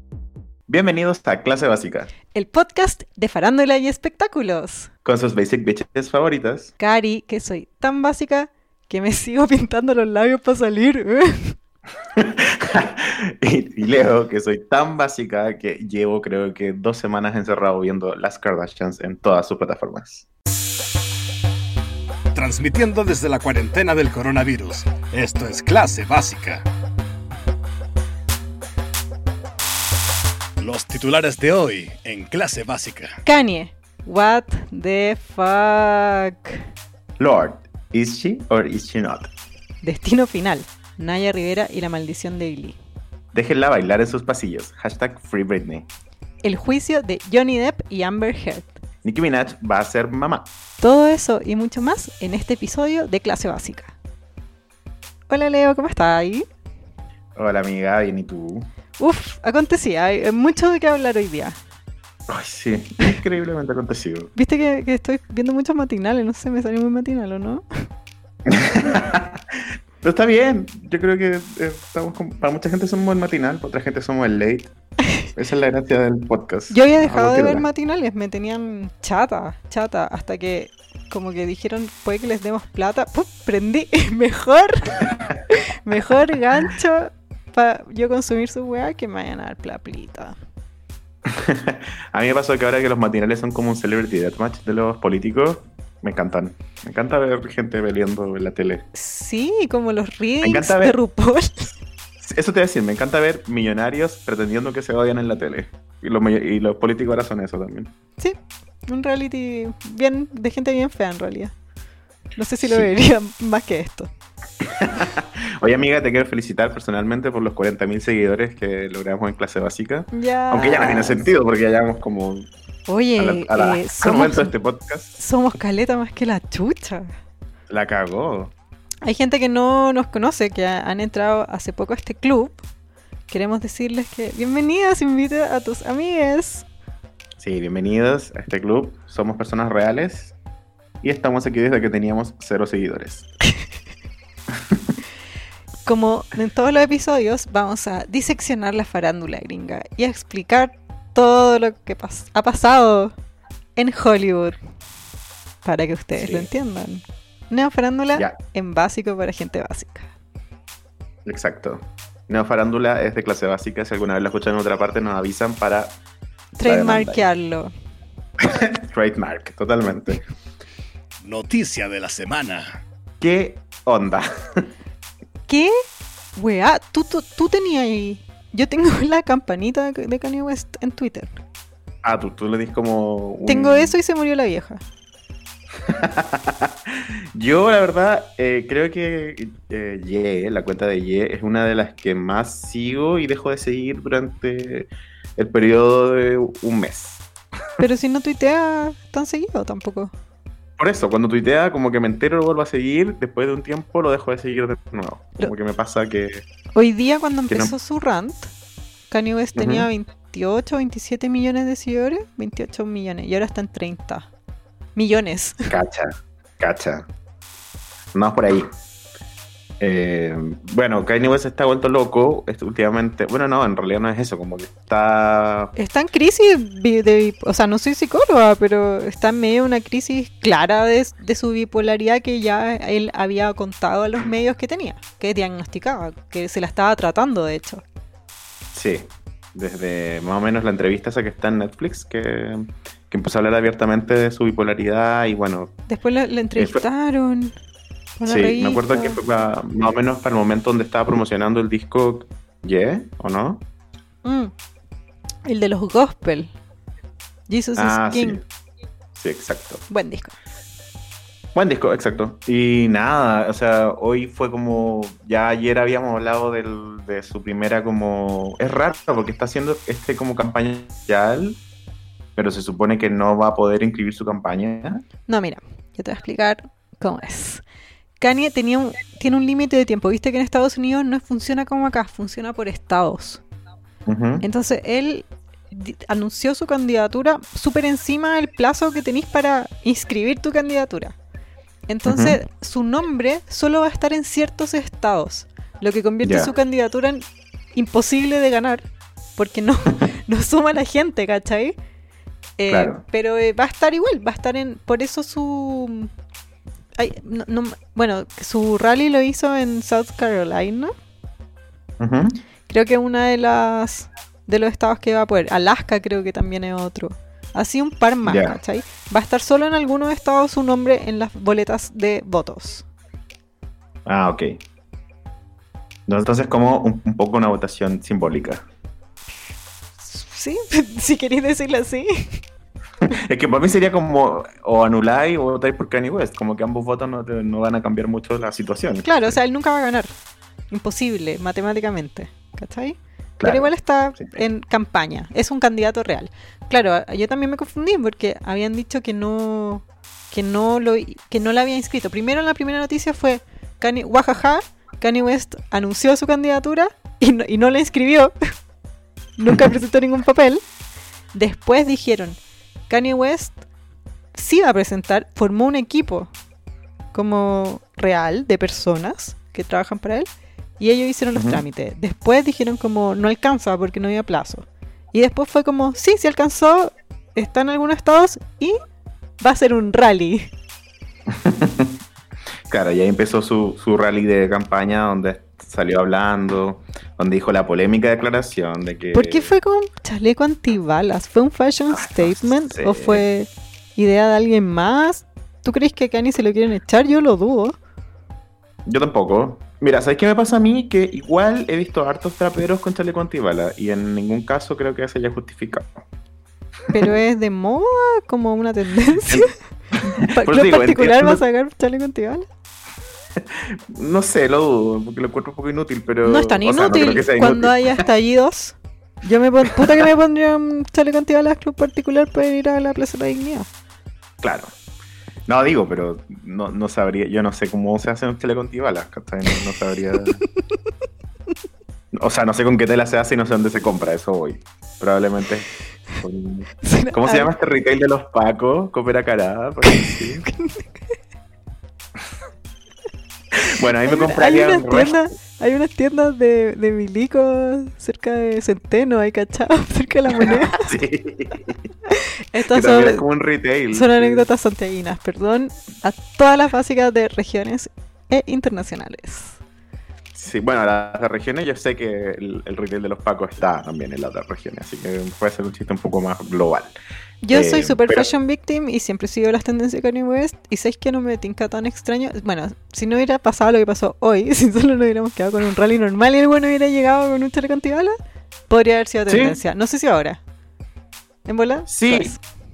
Bienvenidos a Clase Básica, el podcast de farándula y espectáculos. con sus basic bitches favoritas. Cari, que soy tan básica que me sigo pintando los labios para salir. y, y Leo, que soy tan básica que llevo creo que dos semanas encerrado viendo Las Kardashians en todas sus plataformas. Transmitiendo desde la cuarentena del coronavirus. Esto es Clase Básica. Los titulares de hoy en Clase Básica. Kanye, what the fuck. Lord, is she or is she not? Destino final. Naya Rivera y la maldición de Glee. Déjenla bailar en sus pasillos. Hashtag Free Britney. El juicio de Johnny Depp y Amber Heard. Nicki Minaj va a ser mamá. Todo eso y mucho más en este episodio de Clase Básica. Hola Leo, ¿cómo estás? Hola amiga, bien y tú. Uf, acontecía, hay mucho de qué hablar hoy día. Ay, sí, increíblemente acontecido. Viste que, que estoy viendo muchos matinales, no sé, me salió muy matinal o no. Pero está bien, yo creo que eh, estamos con- para mucha gente somos el matinal, para otra gente somos el late. Esa es la gracia del podcast. Yo había dejado de ver matinales, me tenían chata, chata, hasta que como que dijeron, puede que les demos plata, ¡pum! prendí, mejor, mejor gancho para yo consumir su weá que me vayan a dar plaplita. A mí me pasó que ahora que los matinales son como un celebrity deathmatch de los políticos, me encantan. Me encanta ver gente peleando en la tele. Sí, como los readings encanta de ver- RuPaul. Eso te voy a decir, me encanta ver millonarios pretendiendo que se odian en la tele. Y los, y los políticos ahora son eso también. Sí, un reality bien, de gente bien fea en realidad. No sé si lo Sí. vería más que esto. Oye amiga, te quiero felicitar personalmente por los 40.000 seguidores que logramos en clase básica. Ya. Aunque ya no tiene sentido porque ya llevamos como Oye, a la- a la- eh, somos, de este podcast. somos caleta más que la chucha. La cagó. Hay gente que no nos conoce, que ha- han entrado hace poco a este club. Queremos decirles que bienvenidas, invita a tus amigues. Sí, bienvenidos a este club. Somos personas reales y estamos aquí desde que teníamos cero seguidores. Como en todos los episodios, vamos a diseccionar la farándula gringa y a explicar todo lo que pas- ha pasado en Hollywood para que ustedes Sí. lo entiendan. Neo farándula Ya. en básico para gente básica. Exacto. Neofarándula es de clase básica. Si alguna vez la escuchan en otra parte, nos avisan para Trademarkearlo. trademark. Totalmente. Noticia de la semana. ¿Qué onda? ¿Qué? Weá, tú, tú, tú tenías ahí. Yo tengo la campanita de Kanye West en Twitter. Ah, tú, tú le dis como. un- Tengo eso y se murió la vieja. Yo, la verdad, eh, creo que eh, Ye, la cuenta de Ye, es una de las que más sigo y dejo de seguir durante el periodo de un mes. Pero si no tuitea tan seguido tampoco. Por eso, cuando tuitea, como que me entero, lo vuelvo a seguir, después de un tiempo lo dejo de seguir de nuevo. Como que me pasa que. Hoy día cuando no- empezó su rant, Kanye West tenía Ujú. 28, 27 millones de seguidores. 28 millones. Y ahora está en 30 millones. Cacha, cacha. Andamos por ahí. Eh, bueno, Kanye West está vuelto loco este, últimamente. Bueno, no, en realidad no es eso, como que está. Está en crisis, de, o sea, no soy psicóloga, pero está en medio de una crisis clara de, de su bipolaridad que ya él había contado a los medios que tenía, que diagnosticaba, que se la estaba tratando, de hecho. Sí, desde más o menos la entrevista esa que está en Netflix, que, que empezó a hablar abiertamente de su bipolaridad y bueno, Después le entrevistaron. Sí, me acuerdo que fue pa- más o menos para el momento donde estaba promocionando el disco Yeah, ¿o no? Mm. El de los gospel. Jesus Ah, is King. sí. Sí, exacto. Buen disco. Buen disco, exacto. Y nada, o sea, hoy fue como, ya ayer habíamos hablado del- de su primera como, es raro porque está haciendo este como campaña social pero se supone que no va a poder inscribir su campaña. No, mira, yo te voy a explicar cómo es. Kanye tenía un, tiene un límite de tiempo. Viste que en Estados Unidos no funciona como acá, funciona por estados. Entonces él anunció su candidatura súper encima del plazo que tenéis para inscribir tu candidatura. Entonces su nombre solo va a estar en ciertos estados, lo que convierte su candidatura en imposible de ganar, porque no, no suma la gente, ¿cachai? Eh, Claro. Pero eh, va a estar igual, va a estar en... Por eso su... ay, no- no- bueno, su rally lo hizo en South Carolina. Creo que una de las de los estados que va a poder. Alaska creo que también es otro. Así un par más. ¿cachai? Va a estar solo en algunos estados su nombre en las boletas de votos. Ah, ok. Entonces, como un, un poco una votación simbólica. ¿Sí? si queréis decirlo así. Es que para mí sería como o anuláis o votáis por Kanye West. Como que ambos votos no, no van a cambiar mucho la situación. Claro, o sea, él nunca va a ganar. Imposible, matemáticamente. ¿Cachai? Pero Claro. igual está Sí. en campaña. Es un candidato real. Claro, yo también me confundí porque habían dicho que no que no lo que no la había inscrito. Primero la primera noticia fue Kanye, guajaja, Kanye West anunció su candidatura y no, y no la inscribió. Nunca presentó ningún papel. Después dijeron, Kanye West sí va a presentar, formó un equipo como real de personas que trabajan para él y ellos hicieron los trámites. Después dijeron como no alcanza porque no había plazo. Y después fue como, sí, sí alcanzó, está en algunos estados y va a ser un rally. Claro, y ahí empezó su, su rally de campaña donde salió hablando, donde dijo la polémica declaración de que... ¿Por qué fue con chaleco antibalas? ¿Fue un fashion Ah, no statement sé. o fue idea de alguien más? ¿Tú crees que a Kanye se lo quieren echar? Yo lo dudo. Yo tampoco. Mira, ¿sabes qué me pasa a mí? Que igual he visto hartos traperos con chaleco antibala y en ningún caso creo que se haya justificado. Pero es de moda, como una tendencia. Por eso ¿Club digo, particular va a entiendo- sacar chaleco antibalas? No sé, lo dudo, porque lo encuentro un poco inútil, pero... No es tan o sea, no creo inútil que sea cuando inútil. haya estallidos. Yo me pon... puta que me pondría un chaleco antibalas club particular para ir a la Plaza de la Dignidad. Claro. No, digo, pero no, no sabría, yo no sé cómo se hace un chaleco antibalas. No, no sabría... O sea, no sé con qué tela se hace y no sé dónde se compra, eso voy. Probablemente... con- ¿Cómo se llama este retail de los Pacos? Copera Carada, por. Bueno, ahí me compraría hay un unas tiendas, hay unas tiendas de, de milico cerca de Centeno, hay cachado, cerca de la moneda. Sí. Que Estas es son, como un retail. son sí. anécdotas santiaguinas, perdón, a todas las básicas de regiones e internacionales. Sí, bueno, las las regiones yo sé que el, el retail de los Pacos está también en las otras regiones, así que puede ser un chiste un poco más global. Yo Eh, soy super pero- fashion victim y siempre sigo las tendencias de Kanye West. Y sabéis que no me tinca tan extraño. Bueno, si no hubiera pasado lo que pasó hoy, si solo nos hubiéramos quedado con un rally normal y el bueno hubiera llegado con un chaleco antibala, podría haber sido Sí. tendencia. No sé si ahora. ¿En bola? Sí. Pues.